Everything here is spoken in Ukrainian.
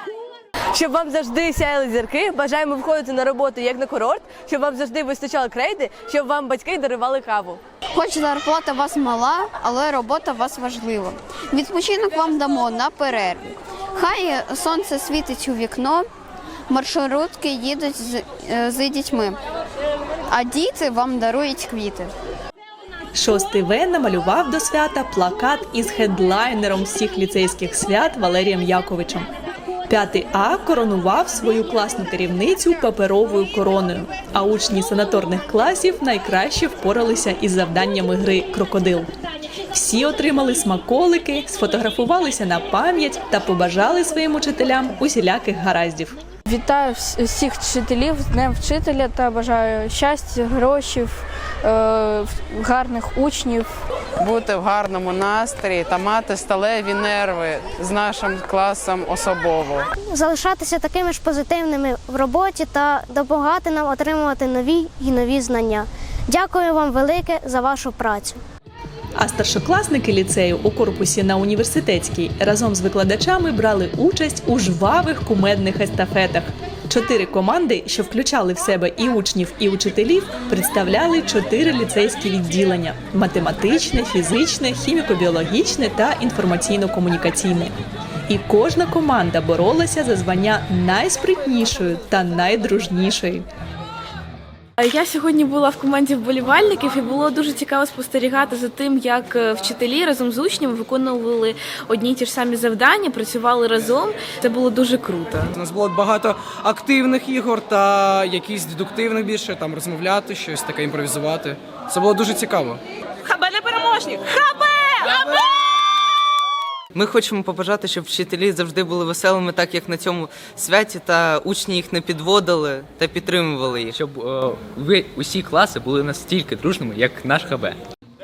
Щоб вам завжди сяяли зірки, бажаємо виходити на роботу як на курорт, щоб вам завжди вистачало крейди, щоб вам батьки дарували каву. Хоч зарплата у вас мала, але робота у вас важлива. Відпочинок вам дамо на перерві. Хай сонце світить у вікно, маршрутки їдуть з, е, з дітьми, а діти вам дарують квіти. Шостий В намалював до свята плакат із хедлайнером всіх ліцейських свят Валерієм Яковичем. П'ятий А коронував свою класну керівницю паперовою короною. А учні санаторних класів найкраще впоралися із завданнями гри Крокодил. Всі отримали смаколики, сфотографувалися на пам'ять та побажали своїм учителям усіляких гараздів. Вітаю всіх вчителів з Днем вчителя та бажаю щастя, грошей, е, гарних учнів. бути в гарному настрої та мати сталеві нерви з нашим класом особово. залишатися такими ж позитивними в роботі та допомагати нам отримувати нові і нові знання. Дякую вам велике за вашу працю. А старшокласники ліцею у корпусі на університетській разом з викладачами брали участь у жвавих кумедних естафетах. Чотири команди, що включали в себе і учнів, і учителів, представляли чотири ліцейські відділення: математичне, фізичне, хіміко-біологічне та інформаційно-комунікаційне. І кожна команда боролася за звання найспритнішою та найдружнішою. Я сьогодні була в команді вболівальників і було дуже цікаво спостерігати за тим, як е, вчителі разом з учнями виконували одні й ті ж самі завдання, працювали разом. Це було дуже круто. У нас було багато активних ігор та якісь дедуктивних більше, там розмовляти, щось таке імпровізувати. Це було дуже цікаво. Хабе не переможні! Хабе! Хабе! Ми хочемо побажати, щоб вчителі завжди були веселими, так як на цьому святі, та учні їх не підводили та підтримували їх. щоб е, ви усі класи були настільки дружними, як наш ХБ.